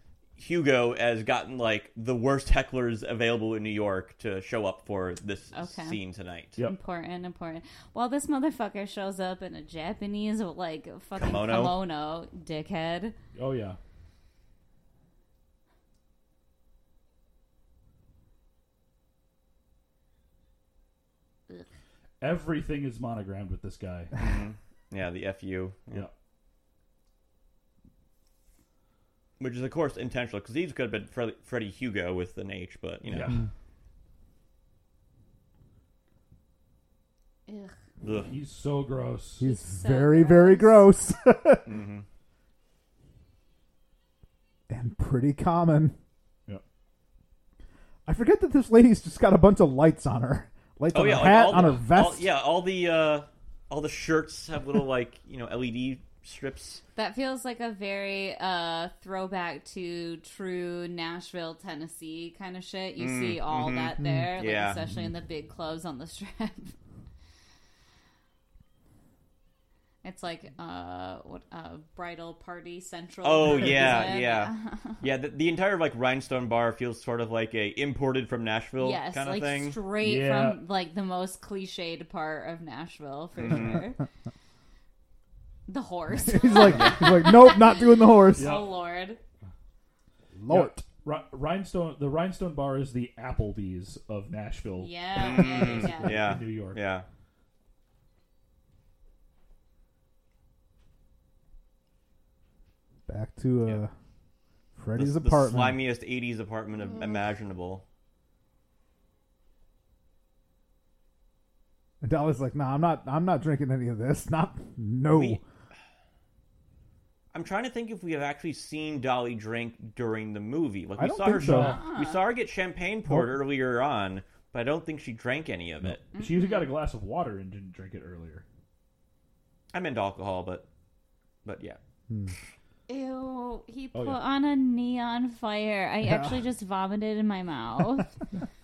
Hugo has gotten like the worst hecklers available in New York to show up for this Okay. scene tonight. Yep. important, important. Well, this motherfucker shows up in a Japanese like fucking Kimono. kimono dickhead. Oh yeah. Everything is monogrammed with this guy. Mm-hmm. Yeah, the FU. Yeah. Which is, of course, intentional because these could have been Fre- Freddie Hugo with an H, but you know. Yeah. Ugh. Ugh. He's so gross. He's so very, very gross. Mhm. and pretty common. Yep. I forget that this lady's just got a bunch of lights on her. Lights Oh on yeah, her like, hat, all on the, her vest. all- yeah, all the uh, all the shirts have little like you know LED strips. That feels like a very uh, throwback to true Nashville, Tennessee kind of shit. You see all that Mm, there, like, mm-hmm, yeah. mm-hmm. especially in the big clothes on the strip. it's like uh, what uh, bridal party central. Oh is yeah, it? yeah, yeah. The, the entire like rhinestone bar feels sort of like a imported from Nashville Yes, kind of like thing. straight Yeah. from like the most cliched part of Nashville for Mm-hmm. sure. The horse. He's like, he's like, nope, not doing the horse. Yeah. Oh lord. Lord. Ri- Rhinestone, the Rhinestone Bar is the Applebee's of Nashville, Yeah, yeah, yeah. Mm. Mm-hmm. yeah, New York. yeah. Back to uh, Yeah. The, Freddy's the apartment. slimiest '80s apartment of- imaginable. And Dolly's like, nah, I'm not. I'm not drinking any of this. Not no. We- I'm trying to think if we have actually seen Dolly drink during the movie. Like I we don't saw think her, so. we saw her get champagne poured earlier on, but I don't think she drank any of it. She even got a glass of water and didn't drink it earlier. I meant alcohol, but, but yeah. Ew, he put Oh, yeah. on a neon fire. I actually just vomited in my mouth.